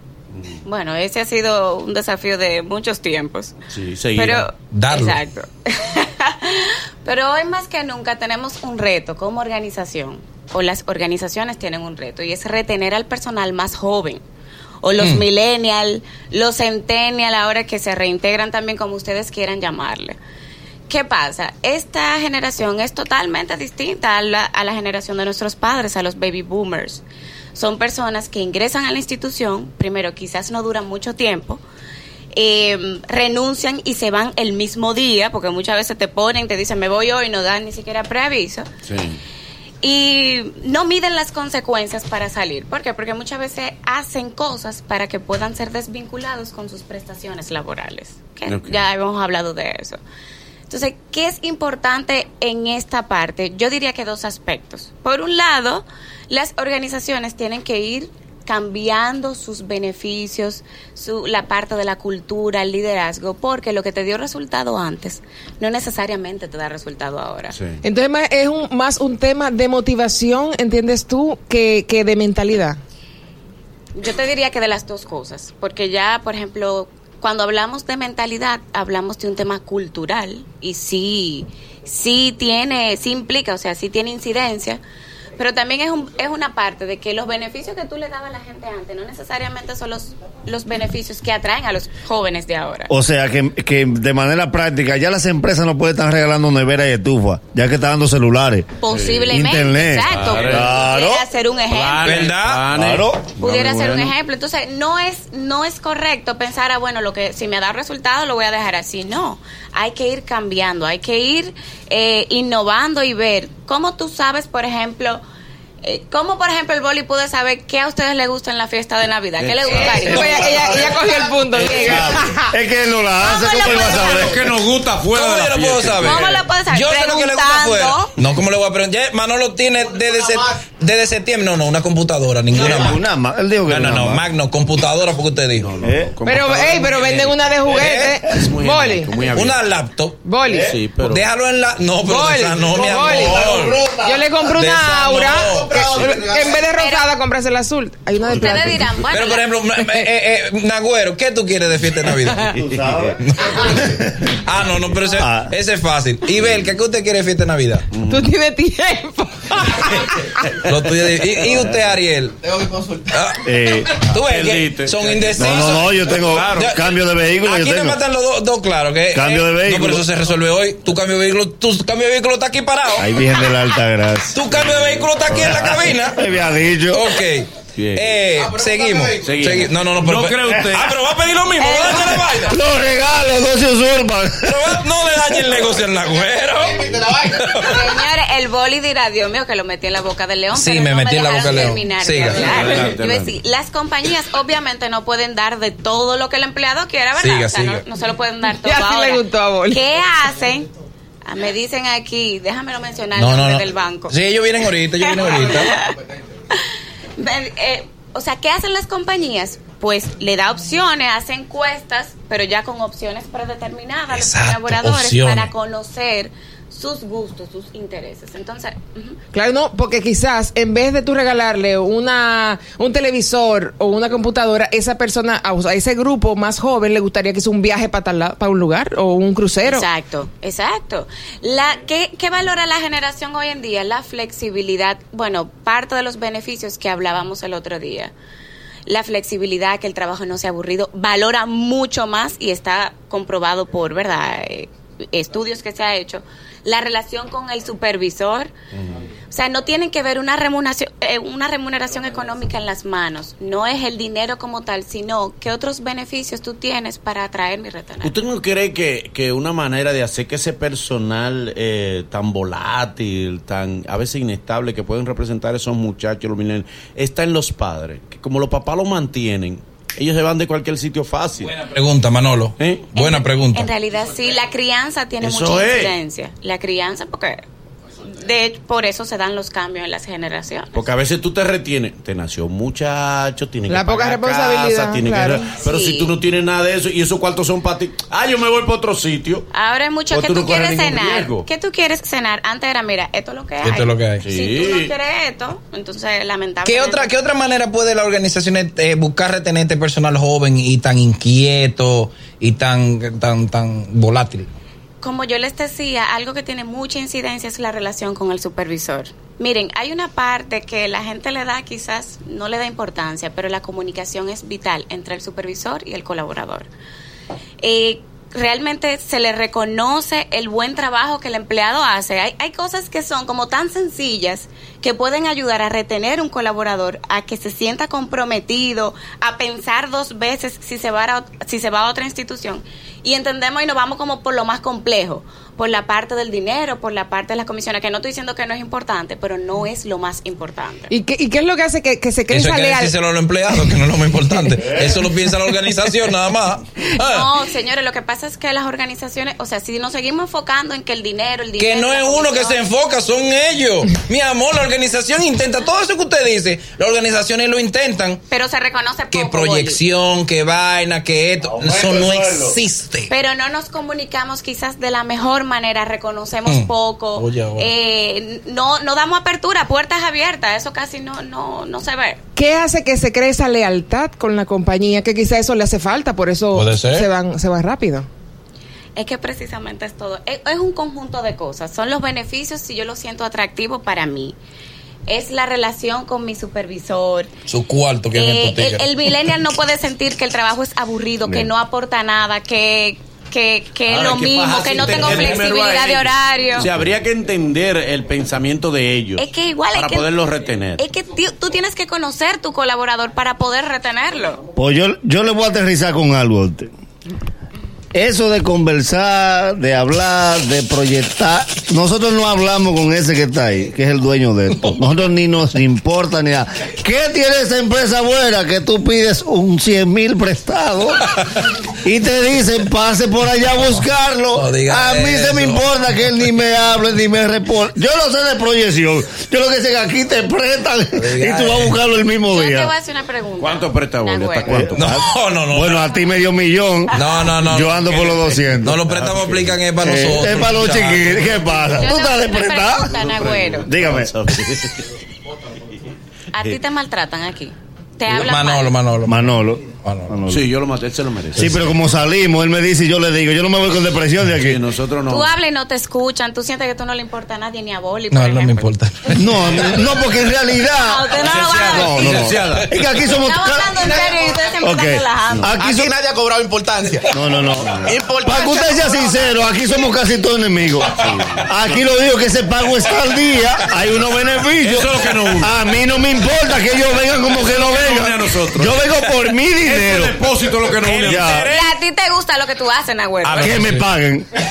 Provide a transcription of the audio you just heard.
Bueno, ese ha sido un desafío de muchos tiempos. Sí, Pero, seguida. Darlo. Exacto. Pero hoy más que nunca tenemos un reto como organización, o las organizaciones tienen un reto, y es retener al personal más joven, o los millennial, los centennial, ahora que se reintegran también como ustedes quieran llamarle. ¿Qué pasa? Esta generación es totalmente distinta a la, a la generación de nuestros padres, a los baby boomers. Son personas que ingresan a la institución, primero quizás no duran mucho tiempo, eh, renuncian y se van el mismo día, porque muchas veces te ponen, te dicen me voy hoy, no dan ni siquiera preaviso, Sí. y no miden las consecuencias para salir. ¿Por qué? Porque muchas veces hacen cosas para que puedan ser desvinculados con sus prestaciones laborales. que Ok. Ya hemos hablado de eso. Entonces, ¿qué es importante en esta parte? Yo diría que dos aspectos. Por un lado, las organizaciones tienen que ir cambiando sus beneficios, su, la parte de la cultura, el liderazgo, porque lo que te dio resultado antes no necesariamente te da resultado ahora. Sí. Entonces ma- es un, más un tema de motivación, ¿entiendes tú? Que, que de mentalidad. Yo te diría que de las dos cosas, porque ya, por ejemplo, cuando hablamos de mentalidad, hablamos de un tema cultural y sí, sí tiene, sí implica, o sea, sí tiene incidencia, pero también es, un- es una parte de que los beneficios que tú le dabas a la gente antes no necesariamente son los, los beneficios que atraen a los jóvenes de ahora. O sea que, que de manera práctica ya las empresas no pueden estar regalando nevera y estufa, ya que están dando celulares. Posiblemente, Internet. exacto. Claro. Pudiera ser un ejemplo. ¿Verdad? Claro. pudiera Muy ser un bueno. ejemplo. Entonces, no es, no es correcto pensar, ah, bueno, lo que si me da resultado lo voy a dejar así. No, hay que ir cambiando, hay que ir eh, innovando y ver cómo tú sabes, por ejemplo, eh, cómo, por ejemplo, el boli pudo saber qué a ustedes les gusta en la fiesta de Navidad, qué les gustaría. Ella, ella- ella cogió el punto. Es que él no la hace, ¿cómo él va a Lo que saber? nos gusta fuera ¿Cómo de la yo lo puedo fiesta. saber? ¿Cómo lo puedo saber? Yo sé lo que le gusta Preguntando. afuera. No, ¿cómo le voy a preguntar? Ya, Manolo tiene desde, sep- desde septiembre. No, no, una computadora, ninguna Mac. Una más. Él dijo que No, no, una no, más. Mac no, computadora, porque usted dijo. ¿Eh? Pero, ey, pero venden una de juguete. eh, Es muy Boli. genérico, muy Una abierto. laptop. Boli. Sí, pero. Déjalo en la. No, pero Boli. de esa no, mi Boli. amor. Yo le compro De una esa aura. no. que- En vez de rosada, compras el azul. Hay una de Ustedes plata. dirán, bueno, Pero por la- ejemplo, eh, eh, eh, Nagüero, ¿qué tú quieres de fiesta de Navidad? Tú sabes. ah, no, no, pero ese, Ah. ese es fácil. Y Bel, ¿qué usted quiere de fiesta de Navidad? Tú tienes tiempo. Lo tuyo de- y, y usted, Ariel. Tengo que consultar. Eh, Tú ves que Perdiste. son indecisos. no, no, no, yo tengo Ya- cambio de vehículo. Aquí yo no tengo. matan los dos, dos, claro. Que, eh, Cambio de No, vehículo. pero eso se resuelve hoy. Tu cambio de vehículo, tu cambio de vehículo está aquí parado. Ay, Virgen de la Alta Gracia. Tu cambio de vehículo está aquí en la cabina. Me había dicho. Ok. Bien. Eh, seguimos. Seguimos. Segui- No, no, no. No cree usted. Ah, pero va a pedir lo mismo. va a darle la vaina. Los regalos no se usurpan. Pero va- No le dañe el negocio al nagüero. Señores, el boli dirá, Dios mío, que lo metí en la boca del león. Sí, pero me no metí en la dejaron boca del león. terminar de Siga. hablar. Adelante, Yo iba a decir, adelante. Las compañías obviamente no pueden dar de todo lo que el empleado quiera, ¿verdad? Siga, O sea, no- siga. No, se lo pueden dar todo Ya sí le ahora. gustó a Boli. ¿Qué hacen? Ah, Me dicen aquí, déjamelo mencionar el No, no, nombre no. del banco. Sí, ellos vienen ahorita, ellos vienen ahorita. Ven, eh, o sea, ¿qué hacen las compañías? Pues le da opciones, hace encuestas, pero ya con opciones predeterminadas a los Exacto, colaboradores opciones. para conocer sus gustos, sus intereses. Entonces, ujú. Claro, no, porque quizás en vez de tú regalarle una un televisor o una computadora, esa persona, a, a ese grupo más joven le gustaría que hizo un viaje para, tal lado- para un lugar o un crucero. Exacto, exacto. La, ¿qué, qué valora la generación hoy en día? La flexibilidad, bueno, parte de los beneficios que hablábamos el otro día. La flexibilidad, que el trabajo no sea aburrido, valora mucho más y está comprobado por, ¿verdad? Eh, estudios que se ha hecho. La relación con el supervisor. O sea, no tienen que ver una remuneración, eh, una remuneración económica en las manos. No es el dinero como tal, sino qué otros beneficios tú tienes para atraer mi retener. ¿Usted no cree que, que una manera de hacer que ese personal eh, tan volátil, tan a veces inestable que pueden representar esos muchachos, los millennials, está en los padres? Que como los papás lo mantienen, Ellos se van de cualquier sitio fácil. Pregunta, Manolo. ¿Eh? Buena pregunta. En realidad sí, la crianza tiene Eso mucha es. incidencia. La crianza, porque de hecho, por eso se dan los cambios en las generaciones. Porque a veces tú te retienes. Te nació un muchacho, tiene que La poca pagar responsabilidad, casa, tiene que- claro. Pero Sí. si tú no tienes nada de eso y esos cuartos son para ti, ah, yo me voy para otro sitio. Ahora hay mucho Pues que tú tú, no corres quieres ningún cenar. riesgo. ¿Qué tú quieres cenar? Antes era, mira, esto es lo que hay. Esto es lo que hay. Sí. Si tú no quieres esto, entonces lamentablemente. ¿Qué otra, ¿Qué otra manera puede la organización eh, buscar retener este personal joven y tan inquieto y tan, tan, tan volátil? Como yo les decía, algo que tiene mucha incidencia es la relación con el supervisor. Miren, hay una parte que la gente le da, quizás no le da importancia, pero la comunicación es vital entre el supervisor y el colaborador. Eh, realmente se le reconoce el buen trabajo que el empleado hace. Hay, hay cosas que son como tan sencillas que pueden ayudar a retener un colaborador, a que se sienta comprometido, a pensar dos veces si se va a, si se va a otra institución. Y entendemos y nos vamos como por lo más complejo, por la parte del dinero, por la parte de las comisiones, que no estoy diciendo que no es importante, pero no es lo más importante. ¿Y qué, ¿Y qué es lo que hace que, que se cree Eso esa hay que leal? decírselo a los empleados, que no es lo más importante. Eso lo piensa la organización nada más. Ah, No, señores, lo que pasa es que las organizaciones, o sea, si nos seguimos enfocando en que el dinero, el dinero. que no la es uno que se comisión- enfoca, son ellos. Mi amor, la organización intenta todo eso que usted dice. Las organizaciones lo intentan. Pero se reconoce Que poco, Boli. proyección, que vaina, que esto. Aumento Eso no de sueldo. existe. Pero no nos comunicamos quizás de la mejor manera, reconocemos Mm. poco, Oye, ahora. eh, no, no damos apertura, puertas abiertas, eso casi no, no, no se ve. ¿Qué hace que se cree esa lealtad con la compañía? Que quizá eso le hace falta, por eso Puede ser. se van, se van rápido. Es que precisamente es todo. Es, es un conjunto de cosas. Son los beneficios si yo lo siento atractivo para mí. Es la relación con mi supervisor. Su cuarto que Eh, es en el, el millennial no puede sentir que el trabajo es aburrido, que Bien. no aporta nada, que, que, que es Ahora, lo Ah, ¿qué mismo, pasa que si no tengo entender primero a flexibilidad de ellos? horario. O sea, habría que entender el pensamiento de ellos. Es que igual Para es que, poderlos retener. Es que tío, tú tienes que conocer tu colaborador para poder retenerlo. Pues yo, yo le voy a aterrizar con algo a usted. Eso de conversar, de hablar, de proyectar. Nosotros no hablamos con ese que está ahí, que es el dueño de esto. Nosotros ni nos importa ni nada. ¿Qué tiene esa empresa buena que tú pides un 100 mil prestado y te dicen pase por allá a buscarlo? No, no diga a mí se me eso. importa que él ni me hable ni me responda. Yo no sé de proyección. Yo lo que sé es que aquí te prestan y tú vas a buscarlo el mismo Yo te día. voy a hacer una pregunta. ¿Cuánto presta Boli? ¿Hasta Nahuel. cuánto? No, no, no. Bueno, a ti medio millón. No, no, no. Yo ando por los 200. No, los préstamos aplican es para Eh, nosotros. es para los muchachos. chiquitos. ¿Qué pasa? Yo ¿Tú te voy a estás hacer una pregunta, despertada? Nagüero. Dígame. A ti te maltratan aquí. Te hablan Manolo, mal. Manolo, Manolo. Manolo. Manolo. Manolo. Sí. Sí, yo lo maté, él se lo merece. pero como salimos, él me dice y yo le digo, yo no me voy con depresión de Sí, aquí. nosotros no. Tú hablas y no te escuchan. Tú sientes que tú no le importa a nadie ni a Boli. No, por no me ejemplo. importa. No, no, porque en No, realidad. usted no lo va a No, no, no. Licenciada. Es que aquí somos. Estamos hablando en serio y ustedes siempre Ok. están relajando. Aquí somos. nadie ha cobrado importancia. No, no, no. Importancia Para que usted sea sincero, aquí somos casi todos enemigos. Aquí lo digo que ese pago está al día, hay unos beneficios. Eso es lo que nos une. A mí no me importa que ellos vengan como que no une a vengan. nosotros. Yo vengo por mi El dinero. depósito es lo que nos une. Ya, Y a ti te gusta lo que tú haces, Nagüero. A ver. que me paguen.